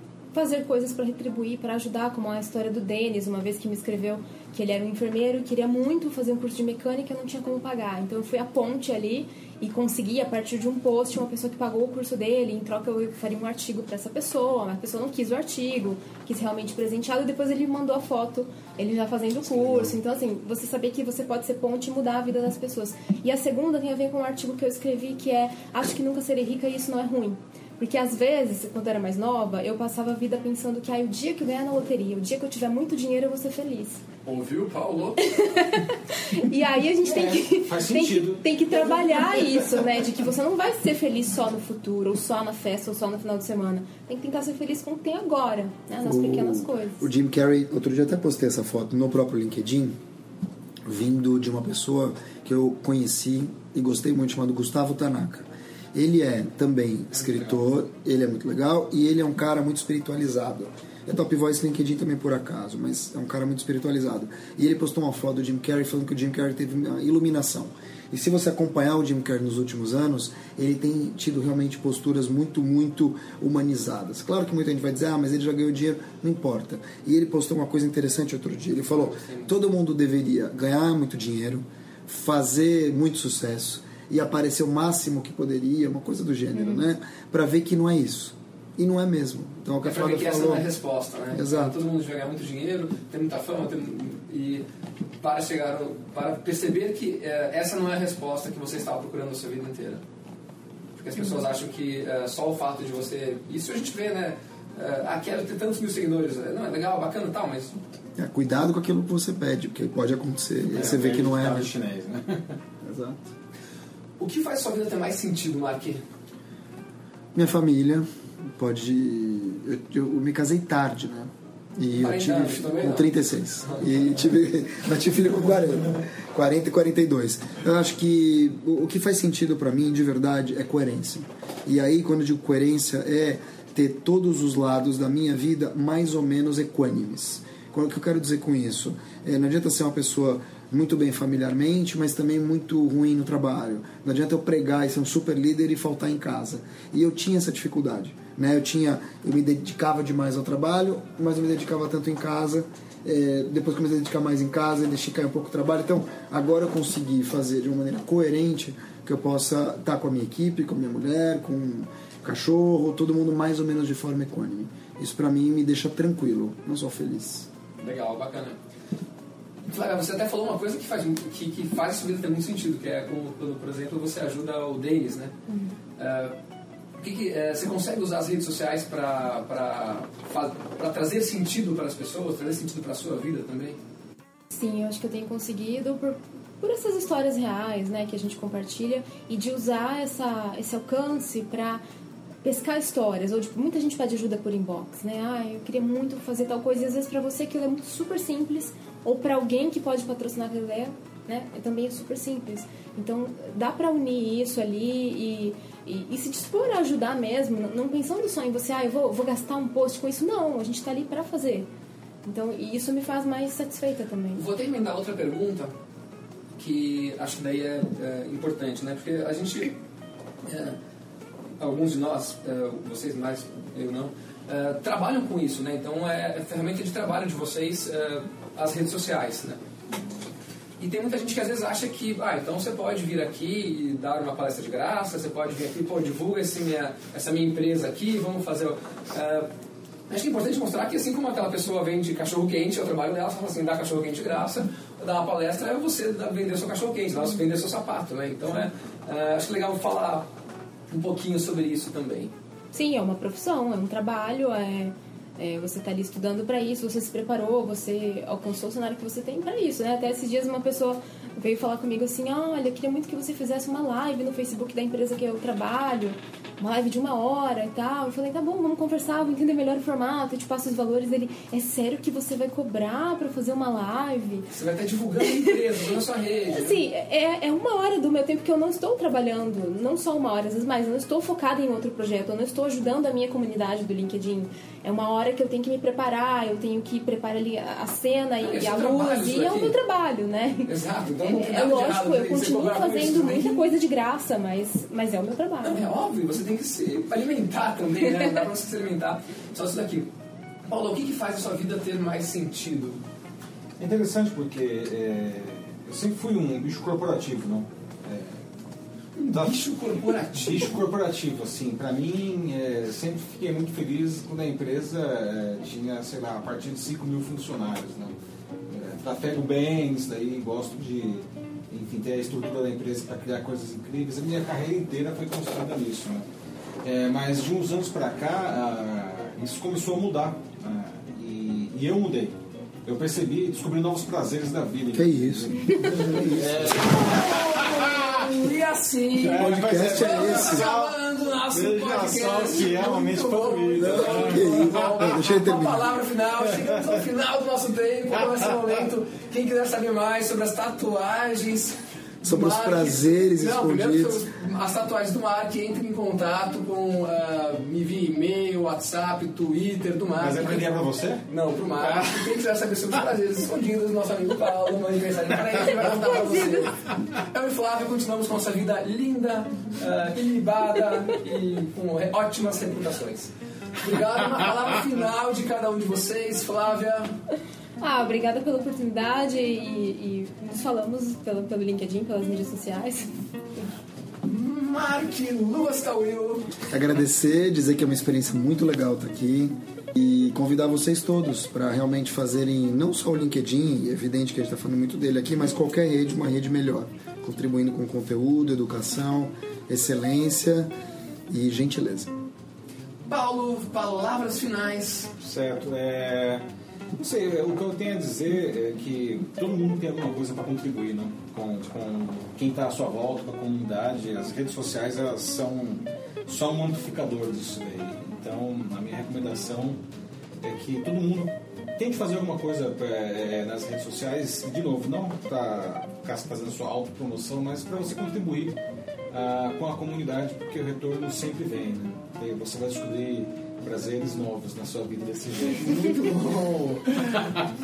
fazer coisas para retribuir, para ajudar, como a história do Denis, uma vez que me escreveu que ele era um enfermeiro e queria muito fazer um curso de mecânica e não tinha como pagar. Então eu fui a ponte ali e consegui, a partir de um post, uma pessoa que pagou o curso dele, em troca eu faria um artigo para essa pessoa, mas a pessoa não quis o artigo, quis realmente presenteado, e depois ele mandou a foto, ele já fazendo o curso. Então, assim, você saber que você pode ser ponte e mudar a vida das pessoas. E a segunda tem a ver com um artigo que eu escrevi que é Acho que nunca serei rica e isso não é ruim. Porque às vezes, quando eu era mais nova, eu passava a vida pensando que ah, o dia que eu ganhar na loteria, o dia que eu tiver muito dinheiro, eu vou ser feliz. Ouviu, Paulo? E aí a gente tem que, faz tem, que, tem que trabalhar isso, né? De que você não vai ser feliz só no futuro, ou só na festa, ou só no final de semana. Tem que tentar ser feliz com o que tem agora, né? Nas pequenas coisas. O Jim Carrey, outro dia até postei essa foto no próprio LinkedIn, vindo de uma pessoa que eu conheci e gostei muito, chamado Gustavo Tanaka. Ele é também escritor, ele é muito legal e ele é um cara muito espiritualizado. É top voice LinkedIn também por acaso, mas é um cara muito espiritualizado. E ele postou uma foto do Jim Carrey falando que o Jim Carrey teve uma iluminação. E se você acompanhar o Jim Carrey nos últimos anos, ele tem tido realmente posturas muito, muito humanizadas. Claro que muita gente vai dizer, ah, mas ele já ganhou dinheiro, não importa. E ele postou uma coisa interessante outro dia. Ele falou: todo mundo deveria ganhar muito dinheiro, fazer muito sucesso e aparecer o máximo que poderia, uma coisa do gênero, né? Para ver que não é isso. E não é mesmo. Então, o que É a pra ver Flávia que essa falou. não é a resposta, né? Exato. Todo mundo ganhar muito dinheiro, tem muita fama, tem... e para chegar, para perceber que eh, essa não é a resposta que você estava procurando a sua vida inteira. Porque as pessoas acham que eh, só o fato de você... Isso a gente vê, né? Eh, ah, quero ter tantos mil seguidores. Eh, Não, é legal, bacana e tal, mas É, cuidado com aquilo que você pede, porque pode acontecer. E aí você vê que não é. Né? chinês, né? Exato. O que faz sua vida ter mais sentido, Mark? Minha família pode. Eu, eu me casei tarde, né? E eu 40 tive anos com não? 36. E tive, mas tive filho com 40. 40 e 42. Eu acho que o, o que faz sentido pra mim, de verdade, é coerência. E aí, quando eu digo coerência, é ter todos os lados da minha vida mais ou menos equânimes. O que eu quero dizer com isso? É, não adianta ser uma pessoa muito bem familiarmente, mas também muito ruim no trabalho. Não adianta eu pregar e ser um super líder e faltar em casa. E eu tinha essa dificuldade. Né? Eu tinha, eu me dedicava demais ao trabalho, mas eu me dedicava tanto em casa. É, depois comecei a dedicar mais em casa, deixei cair um pouco o trabalho. Então, agora eu consegui fazer de uma maneira coerente que eu possa estar com a minha equipe, com a minha mulher, com o cachorro, todo mundo mais ou menos de forma equânime. Isso pra mim me deixa tranquilo, não só feliz. Legal, bacana. Flávia, você até falou uma coisa que faz, que, que faz sua vida ter muito sentido, que é como, quando, por exemplo, você ajuda o Denis, né? Eh, o que que, eh, você consegue usar as redes sociais para trazer sentido para as pessoas, trazer sentido para a sua vida também? Sim, eu acho que eu tenho conseguido por, por essas histórias reais, né, que a gente compartilha e de usar essa, esse alcance para pescar histórias. Ou tipo, muita gente pede ajuda por inbox, né? Ah, eu queria muito fazer tal coisa e às vezes para você aquilo é muito super simples ou para alguém que pode patrocinar aquela ideia, né? É também super simples. Então, dá para unir isso ali e, e, e se dispor a ajudar mesmo, não pensando só em você, ah, eu vou, vou gastar um post com isso. Não, a gente está ali para fazer. Então, e isso me faz mais satisfeita também. Vou até emendar outra pergunta, que acho que daí é, é importante, né? Porque a gente, é, alguns de nós, é, vocês mais, eu não, é, trabalham com isso, né? Então é, é ferramenta de trabalho de vocês é, as redes sociais, né? E tem muita gente que às vezes acha que, ah, então você pode vir aqui e dar uma palestra de graça, você pode vir aqui, pô, divulga esse minha, essa minha empresa aqui, vamos fazer. é, acho que é importante mostrar que assim como aquela pessoa vende cachorro quente, é o trabalho dela, fala assim, dá cachorro quente de graça, dar uma palestra é você vender seu cachorro quente, não é você vender seu sapato, né? Então é, é, acho legal falar um pouquinho sobre isso também. Sim, é uma profissão, é um trabalho, é, É, você está ali estudando para isso, você se preparou, você alcançou o cenário que você tem para isso, né? Até esses dias uma pessoa veio falar comigo assim, olha, eu queria muito que você fizesse uma live no Facebook da empresa que eu trabalho, uma live de uma hora e tal. Eu falei, tá bom, vamos conversar, vou entender melhor o formato, eu te passo os valores. Ele, é sério que você vai cobrar para fazer uma live? Você vai estar divulgando a empresa, na sua rede. Assim, é, é uma hora do meu tempo que eu não estou trabalhando, não só uma hora, às vezes mais, eu não estou focada em outro projeto, eu não estou ajudando a minha comunidade do LinkedIn. É uma hora que eu tenho que me preparar, eu tenho que preparar ali a cena e, a é o luz, e é o meu trabalho, né? Exato, então não tem É, é nada lógico, errado eu continuo fazendo muita coisa de graça, mas, mas é o meu trabalho. Não, é óbvio, você tem que se alimentar também, né? Não dá pra você se alimentar só isso daqui. Paulo, o que, que faz a sua vida ter mais sentido? É interessante porque é, eu sempre fui um bicho corporativo, não? É, da- Bicho corporativo. bicho corporativo, assim, pra mim, é, sempre fiquei muito feliz quando a empresa é, tinha, sei lá, a partir de 5 mil funcionários, né? É, trafego bem, isso daí, gosto de, enfim, ter a estrutura da empresa para criar coisas incríveis. A minha carreira inteira foi construída nisso, né? É, mas de uns anos pra cá, ah, isso começou a mudar. ah, e, e eu mudei. Eu percebi, descobri novos prazeres da vida. Que isso? E assim, Que podcast é esse? Nosso Veja podcast. só é uma mente. Não, deixa Uma terminar. palavra final, chegamos ao final do nosso tempo, nesse momento. Quem quiser saber mais sobre as tatuagens. Sobre os Mark- prazeres Não, primeiro escondidos. sobre as tatuagens do Mark, entre em contato com. ah, me envie e-mail, WhatsApp, Twitter do Mark. Mas é pra mim, é pra você? Não, pro Mark. Quem quiser saber sobre os prazeres escondidos do nosso amigo Paulo, mande mensagem para ele, vai contar pra você. Eu e Flávio continuamos com nossa vida linda, uh, ilibada e com ótimas reputações. Obrigado. Uma palavra final de cada um de vocês, Flávia. Ah, obrigada pela oportunidade e, e nos falamos pelo, pelo LinkedIn, pelas mídias sociais. Mark Luas Tawil. Agradecer, dizer que é uma experiência muito legal estar aqui e convidar vocês todos para realmente fazerem não só o LinkedIn, é evidente que a gente está falando muito dele aqui, mas qualquer rede, uma rede melhor, contribuindo com conteúdo, educação, excelência e gentileza. Paulo, palavras finais. Certo. É, não sei, o que eu tenho a dizer é que todo mundo tem alguma coisa para contribuir, né? Com, com quem está à sua volta, com a comunidade. As redes sociais elas são só um amplificador disso daí. Então, a minha recomendação é que todo mundo tente fazer alguma coisa é, nas redes sociais, de novo, não para ficar fazendo sua autopromoção, mas para você contribuir ah, com a comunidade, porque o retorno sempre vem, né? Você vai descobrir prazeres novos na sua vida desse jeito. Muito bom.